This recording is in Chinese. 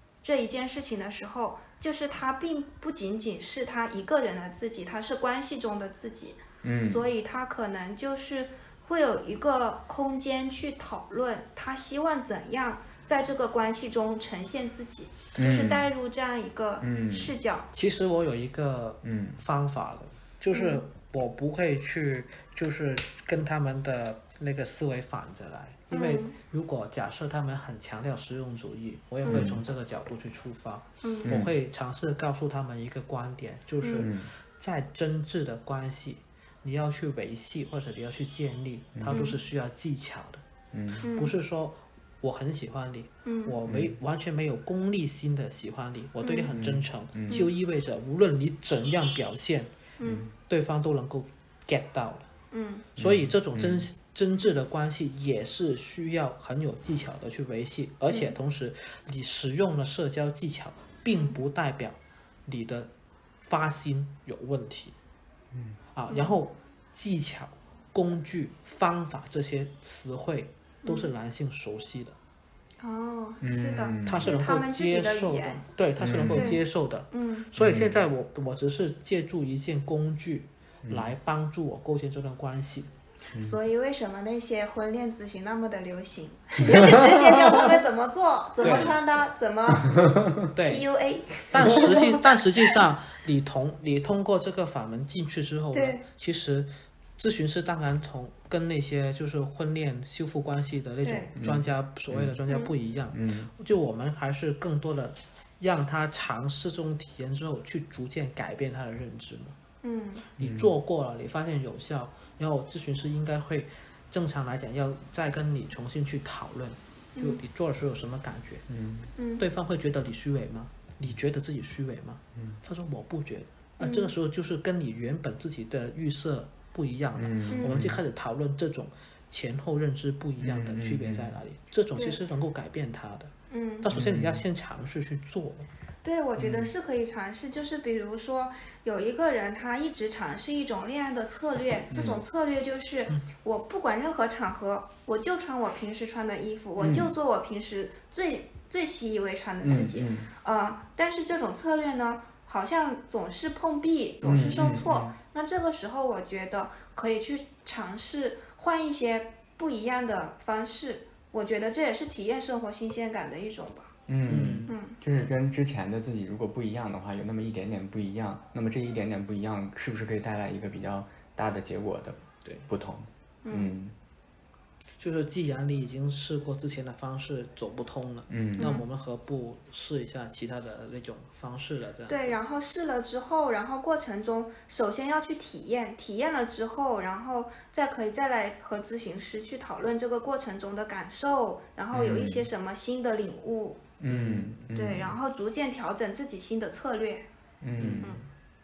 这一件事情的时候，就是他并不仅仅是他一个人的自己，他是关系中的自己，嗯，所以他可能就是会有一个空间去讨论他希望怎样在这个关系中呈现自己，就是嗯带入这样一个嗯视角。其实我有一个嗯方法的，嗯就是我不会去，就是跟他们的那个思维反着来，因为嗯如果假设他们很强调实用主义，我也会从这个角度去出发，嗯我会尝试告诉他们一个观点，就是嗯在真挚的关系，你要去维系或者你要去建立，它都是需要技巧的，嗯嗯不是说我很喜欢你，嗯我没完全没有功利心的喜欢你，我对你很真诚，嗯就意味着无论你怎样表现，嗯对方都能够 get 到的。嗯所以这种真、真挚的关系也是需要很有技巧的去维系，而且同时你使用了社交技巧，并不代表你的发心有问题。嗯啊，然后技巧、工具、方法这些词汇都是男性熟悉的。哦，是的，嗯他是能他够们自己接的语受的言，对，他是能够嗯接受的。嗯嗯所以现在我我只是借助一件工具来帮助我构建这段 关系。嗯所以为什么那些婚恋咨询那么的流 行？就是直接教他们怎么做、怎么对穿搭、怎么对， PUA。但实 际但实际上，你同你通过这个法门进去之后呢对，其实咨询师当然从跟那些就是婚恋修复关系的那种对专家所谓的专家不一样，嗯就我们还是更多的让他尝试这种体验之后，去逐渐改变他的认知嘛。嗯你做过了，你发现有效，然后咨询师应该会正常来讲要再跟你重新去讨论，就你做的时候有什么感觉？嗯嗯对方会觉得你虚伪吗？你觉得自己虚伪吗？嗯，他说我不觉得。那啊这个时候就是跟你原本自己的预设不一样了，嗯我们就开始讨论这种前后认知不一样的区别在哪里。嗯这种其实能够改变他的，嗯，但首先你要先尝试去做。对，我觉得是可以尝试，就是比如说有一个人他一直尝试一种恋爱的策略，嗯这种策略就是我不管任何场合，我就穿我平时穿的衣服，嗯我就做我平时最最习以为常的自己。嗯呃，但是这种策略呢，好像总是碰壁，总是受挫。那这个时候，我觉得可以去尝试换一些不一样的方式。我觉得这也是体验生活新鲜感的一种吧。嗯，就是跟之前的自己如果不一样的话，有那么一点点不一样，那么这一点点不一样，是不是可以带来一个比较大的结果的对不同？嗯就是既然你已经试过之前的方式走不通了，嗯那我们何不试一下其他的那种方式了？这样对，然后试了之后，然后过程中首先要去体验，体验了之后，然后再可以再来和咨询师去讨论这个过程中的感受，然后有一些什么新的领悟，嗯对，然后逐渐调整自己新的策略。嗯